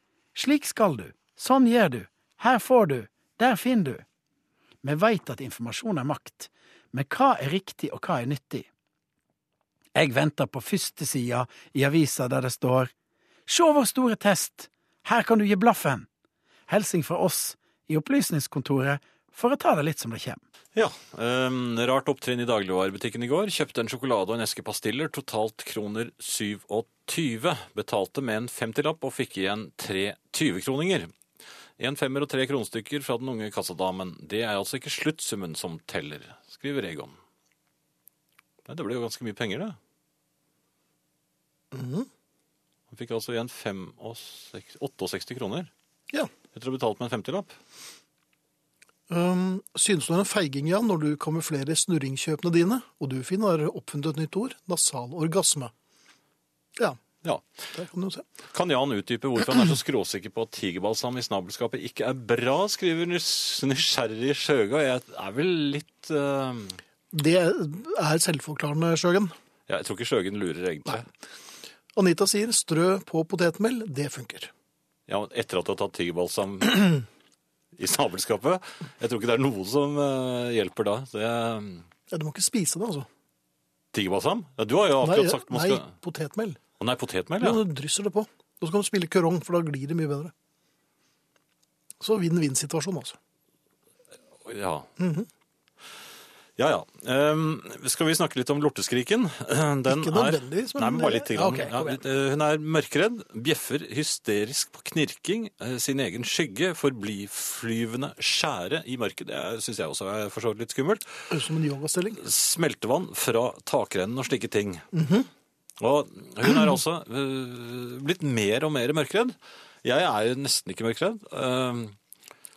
Slik skal du, sånn gjør du, her får du, der finner du. Vi veit at informasjon er makt, men hva er riktig og hva er nyttig? Jeg venter på førstesida i avisa der det står Sjå vår store test! Her kan du gi blaffen! Hilsing fra oss i Opplysningskontoret for å ta det litt som det kjem. Ja, ehm, Rart opptrinn i dagligvarebutikken i går. Kjøpte en sjokolade og en eske pastiller, totalt kroner 27. Betalte med en 50-lapp og fikk igjen tre 20-kroninger. En femmer og tre kronestykker fra den unge kassadamen. Det er altså ikke sluttsummen som teller, skriver Egon. Nei, Det ble jo ganske mye penger, det. Han fikk altså igjen fem og seks- 68 kroner Ja. etter å ha betalt med en 50-lapp. Um, synes du er en feiging, Jan, når du kamuflerer snurringkjøpene dine, og du, Finn, har oppfunnet et nytt ord, nasal orgasme. Ja, Ja. der kan du se. Kan Jan utdype hvorfor han er så skråsikker på at tigerbalsam i snabelskapet ikke er bra, skriver nys- nysgjerrig Sjøga. Jeg er vel litt eh, Det er selvforklarende, Sjøgen. ja, Jeg tror ikke Sjøgen lurer, egentlig. Anita sier strø på potetmel, det funker. Ja, men etter at du har tatt tigerbalsam i snabelskapet. Jeg tror ikke det er noe som eh, hjelper da. Det er mm, Ja, du må ikke spise det, altså. tigerbalsam? Ja, du har jo akkurat sagt man nei, skal potetmel. Å nei, potetmel, Ja. ja. Du drysser det på. Og så kan du spille kurong, for da glir det mye bedre. Så vinn-vinn-situasjon, altså. Ja. Mhm. Ja, ja. Ehm, skal vi snakke litt om lorteskriken? Den Ikke nødvendigvis, er, men- Nei, men bare litt. Ja, Grann. ok, kom Ja, igjen. litt, eh, hun er mørkredd, bjeffer hysterisk på knirking, eh, sin egen skygge, forbliflyvende skjære i mørket. Det syns jeg også er for så vidt litt skummelt. Høres ut Som en yogastilling. Smeltevann fra takrennen og slike ting. Mhm. Og hun er også eh, blitt mer og mer mørkredd. Jeg er jo nesten ikke mørkredd. Ehm,